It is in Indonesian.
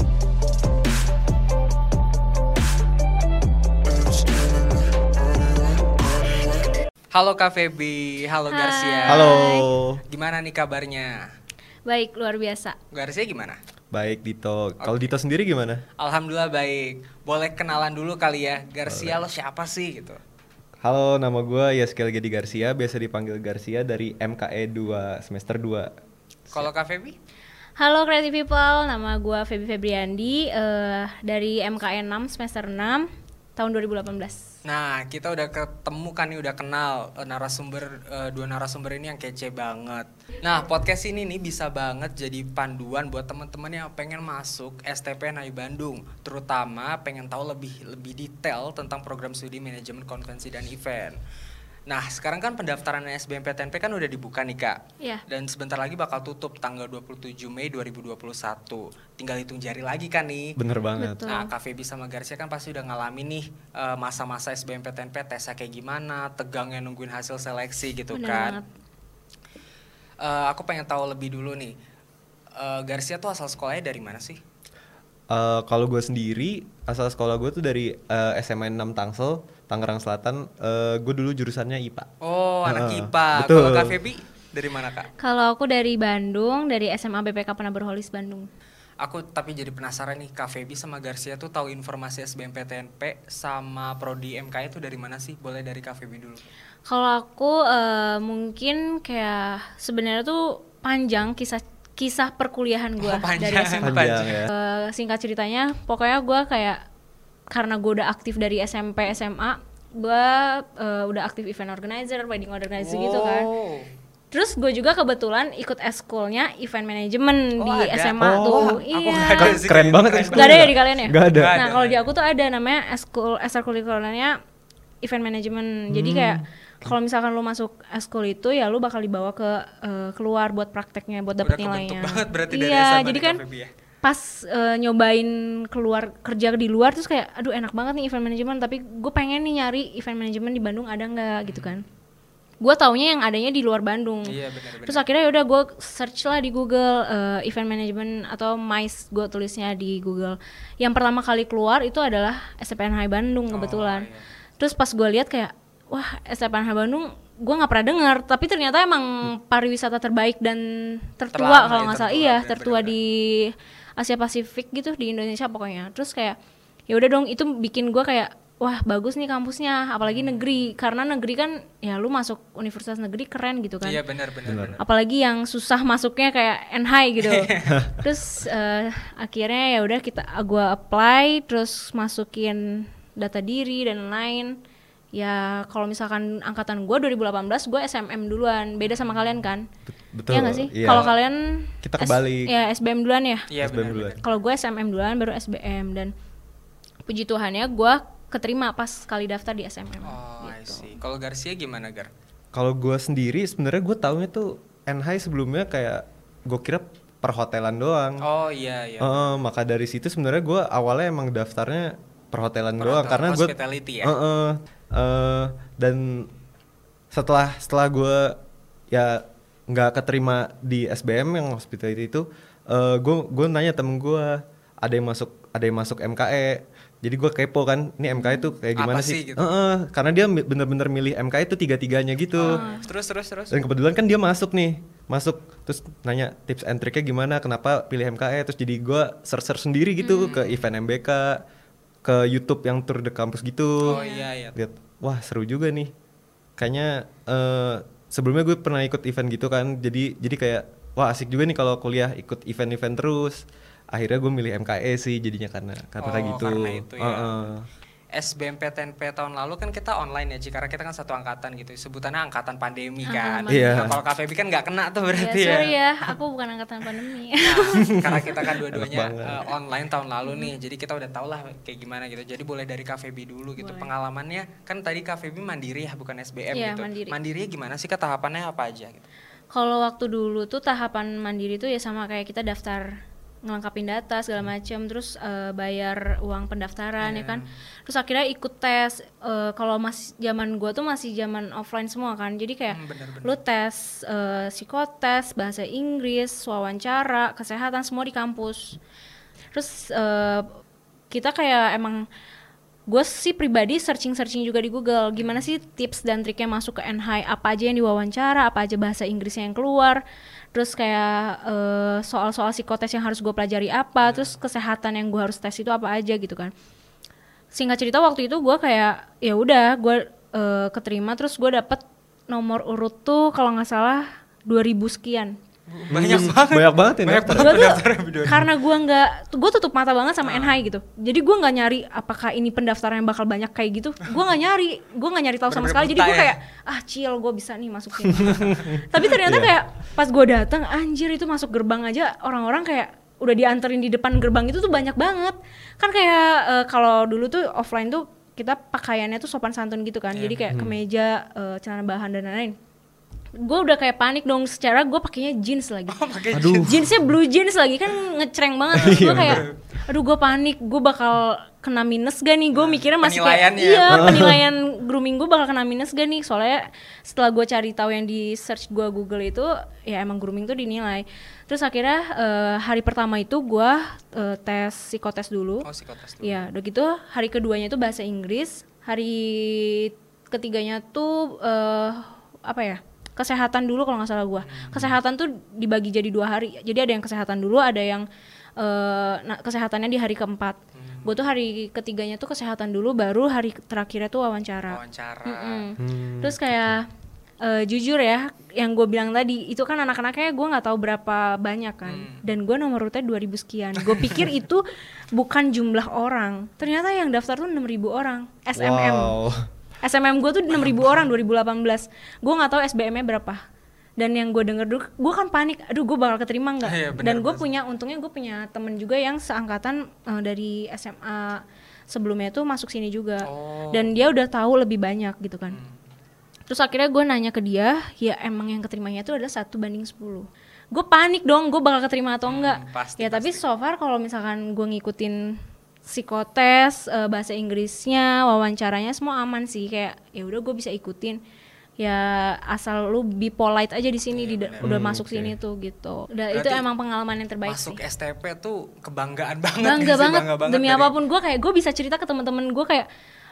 Halo Kak Feby, halo Hai. Garcia. Halo. Gimana nih kabarnya? Baik, luar biasa. Garcia gimana? Baik Dito. Kalau Dito sendiri gimana? Alhamdulillah baik. Boleh kenalan dulu kali ya. Garcia lo siapa sih gitu? Halo, nama gue Yaskel Gedi Garcia, biasa dipanggil Garcia dari MKE 2 semester 2. Kalau Kak Feby? Halo Creative People, nama gue Feby Febriandi eh, dari MKN 6 semester 6 tahun 2018. Nah, kita udah ketemu kan nih, udah kenal eh, narasumber eh, dua narasumber ini yang kece banget. Nah, podcast ini nih bisa banget jadi panduan buat teman-teman yang pengen masuk STP NAI Bandung, terutama pengen tahu lebih lebih detail tentang program studi manajemen konvensi dan event. Nah, sekarang kan pendaftaran SBMPTNP kan udah dibuka nih, Kak. Iya. Dan sebentar lagi bakal tutup tanggal 27 Mei 2021. Tinggal hitung jari lagi kan nih. Bener banget. Betul. Nah, Kak Feby sama Garcia kan pasti udah ngalamin nih eh, masa-masa SBMPTNP tesnya kayak gimana, tegangnya nungguin hasil seleksi gitu Bener kan. banget. Eh, aku pengen tahu lebih dulu nih. Eh, Garcia tuh asal sekolahnya dari mana sih? Eh, Kalau gue sendiri, asal sekolah gue tuh dari eh, SMA 6 Tangsel, Tangerang Selatan. Eh, gue dulu jurusannya IPA. Oh, anak Heeh, IPA. betul. Kalau Kak Feby dari mana, Kak? Kalau aku dari Bandung, dari SMA BPK Penabur Holis Bandung. Aku tapi jadi penasaran nih, Kak Feby sama Garcia tuh tahu informasi SBMPTNP sama prodi MKI itu dari mana sih? Boleh dari Kak Feby dulu. Kalau aku eh, mungkin kayak sebenarnya tuh panjang kisah kisah perkuliahan gue Oh, dari panjang. SMA. Panjang ya. Eh, singkat ceritanya, pokoknya gue kayak karena gue udah aktif dari SMP SMA, gue eh, udah aktif event organizer, wedding organizer gitu kan. Terus gue juga kebetulan ikut eskulnya event management Oh, di ada? SMA Oh, tuh. aku iya. sih, keren banget keren. Gak ada ya di kalian ya? Gak ada. Nah kalau di aku tuh ada namanya eskul ekstrakurikulernya event management. Jadi Hmm. kayak kalau misalkan lu masuk eskul itu ya lu bakal dibawa ke eh, keluar buat prakteknya, buat dapet Udah nilainya. banget berarti dari iya, SMA jadi kan ya? Pas eh, nyobain keluar kerja di luar terus kayak aduh enak banget nih event management tapi gue pengen nih nyari event management di Bandung ada nggak gitu kan gue taunya yang adanya di luar Bandung Iya, benar-benar. terus akhirnya udah gue search lah di Google eh, event management atau MICE gue tulisnya di Google yang pertama kali keluar itu adalah SPNH Bandung kebetulan iya. terus pas gue lihat kayak wah SPNH Bandung gue nggak pernah dengar tapi ternyata emang pariwisata terbaik dan tertua kalau ya, nggak salah tertua, iya bener-bener. tertua di Asia Pasifik gitu di Indonesia pokoknya. Terus kayak ya udah dong itu bikin gue kayak wah bagus nih kampusnya. Apalagi Hmm. negeri karena negeri kan ya lu masuk universitas negeri keren gitu kan. Iya benar benar. apalagi yang susah masuknya kayak NHI gitu. Terus eh, akhirnya ya udah kita gua apply terus masukin data diri dan lain ya kalau misalkan angkatan gua 2018 gua SMM duluan beda sama kalian kan Betul. Iya nggak sih Iya. kalau kalian Kita S- kebalik. ya SBM duluan ya Iya SBM duluan. kalau gue SMM duluan baru SBM dan puji Tuhannya gua keterima pas kali daftar di SMM Oh, I gitu. see. Kalau Garcia gimana, Gar? Kalau gue sendiri sebenarnya gue taunya tuh NHI sebelumnya kayak gue kira perhotelan doang. Oh, iya iya. Heeh, maka dari situ sebenarnya gue awalnya emang daftarnya perhotelan doang Perhotelan karena gue hospitality ya? dan setelah setelah gue ya nggak keterima di SBM yang hospitality itu gue gue nanya temen gue ada yang masuk ada yang masuk MKE jadi gue kepo kan ini MKE tuh kayak gimana Apa sih sih, gitu? Heeh, karena dia bener-bener milih MKE itu tiga tiganya gitu Terus terus terus. dan kebetulan kan dia masuk nih masuk terus nanya tips and triknya gimana kenapa pilih MKE terus jadi gue search search sendiri gitu ke event MBK ke YouTube yang tour de kampus gitu Oh iya iya. lihat wah seru juga nih kayaknya eh, sebelumnya gue pernah ikut event gitu kan jadi jadi kayak wah asik juga nih kalau kuliah ikut event-event terus akhirnya gue milih MKE sih jadinya karena karena Oh, kayak gitu karena itu ya. Heeh. SBMPTNP tahun lalu kan kita online ya, Ci, karena kita kan satu angkatan gitu. Sebutannya angkatan pandemi kan. Iya. Nah, kalau KVB kan nggak kena tuh Ya, berarti ya. sorry ya, aku bukan angkatan pandemi. Nah, karena kita kan dua-duanya eh, online tahun lalu nih, jadi kita udah tau lah kayak gimana gitu. Jadi boleh dari KVB dulu gitu. Boleh. Pengalamannya kan tadi KVB mandiri ya, bukan SBM Iya, gitu. mandiri. Mandirinya gimana sih? Ke tahapannya apa aja? Gitu? Kalau waktu dulu tuh tahapan mandiri tuh ya sama kayak kita daftar ngelengkapin data segala macam terus eh, bayar uang pendaftaran ya kan? Terus akhirnya ikut tes eh, kalau masih zaman gua tuh masih zaman offline semua kan? Jadi kayak Hmm, bener-bener. lu tes eh, psikotes bahasa Inggris wawancara kesehatan semua di kampus. Terus eh, kita kayak emang gue sih pribadi searching-searching juga di Google. Gimana sih tips dan triknya masuk ke NHI apa aja yang diwawancara? Apa aja bahasa Inggrisnya yang keluar? Terus kayak eh, soal-soal psikotes yang harus gue pelajari apa? Terus kesehatan yang gue harus tes itu apa aja gitu kan. Singkat cerita waktu itu gue kayak ya udah gue eh, keterima. Terus gue dapet nomor urut tuh kalau nggak salah 2000 sekian Banyak Hmm, banget. banyak banget ya Banyak banget tuh ini. karena gue nggak gue tutup mata banget sama NHI gitu. Jadi gue nggak nyari apakah ini pendaftaran yang bakal banyak kayak gitu. Gue nggak nyari gue nggak nyari tahu sama sekali. Jadi gue ya? kayak ah chill gue bisa nih masukin. Tapi ternyata kayak pas gue datang anjir itu masuk gerbang aja. Orang-orang kayak udah dianterin di depan gerbang itu tuh banyak banget. Kan kayak eh, kalau dulu tuh offline tuh kita pakaiannya tuh sopan santun gitu kan. Jadi kayak kemeja eh, celana bahan dan lain-lain gue udah kayak panik dong secara gue pakainya jeans lagi. Oh, pakai Aduh. jeansnya blue jeans lagi kan ngecreng banget. Terus gue kayak aduh gue panik gue bakal kena minus gak nih? Gue mikirnya masih kayak iya penilaian grooming gue bakal kena minus gak nih? Soalnya setelah gue cari tahu yang di search gue Google itu ya emang grooming tuh dinilai. Terus akhirnya eh, hari pertama itu gue eh, tes psikotes dulu. Oh, psikotes dulu. Iya, udah gitu hari keduanya itu bahasa Inggris, hari ketiganya tuh eh apa ya? Kesehatan dulu kalau nggak salah gua. Kesehatan tuh dibagi jadi dua hari. Jadi ada yang kesehatan dulu, ada yang eh nah, kesehatannya di hari keempat. Gue tuh hari ketiganya tuh kesehatan dulu, baru hari terakhirnya tuh wawancara. Wawancara. Hmm. Terus kayak eh, jujur ya, yang gue bilang tadi itu kan anak-anaknya gue nggak tahu berapa banyak kan, dan gue nomor urutnya 2000 sekian. Gue pikir itu bukan jumlah orang, ternyata yang daftar tuh 6000 orang. SMM, Wow. SMM gue tuh 6000 orang 2018. Gue nggak tahu SBM-nya berapa. Dan yang gue denger dulu, gue kan panik, aduh gue bakal keterima nggak? Bener, dan gue punya, untungnya gue punya temen juga yang seangkatan eh, dari SMA sebelumnya tuh masuk sini juga. Oh. Dan dia udah tahu lebih banyak gitu kan. Terus akhirnya gue nanya ke dia, ya emang yang keterimanya itu adalah satu banding 10 Gue panik dong, gue bakal keterima atau enggak. pasti, ya tapi so far kalau misalkan gue ngikutin psikotes, eh, bahasa Inggrisnya, wawancaranya semua aman sih. Kayak ya udah gue bisa ikutin. Ya asal lu be polite aja di sini, di udah masuk sini tuh gitu. Udah itu emang pengalaman yang terbaik Masuk sih. STP tuh kebanggaan banget. Bangga banget, Bangga banget demi dari- apa pun gue kayak gue bisa cerita ke teman-teman gue kayak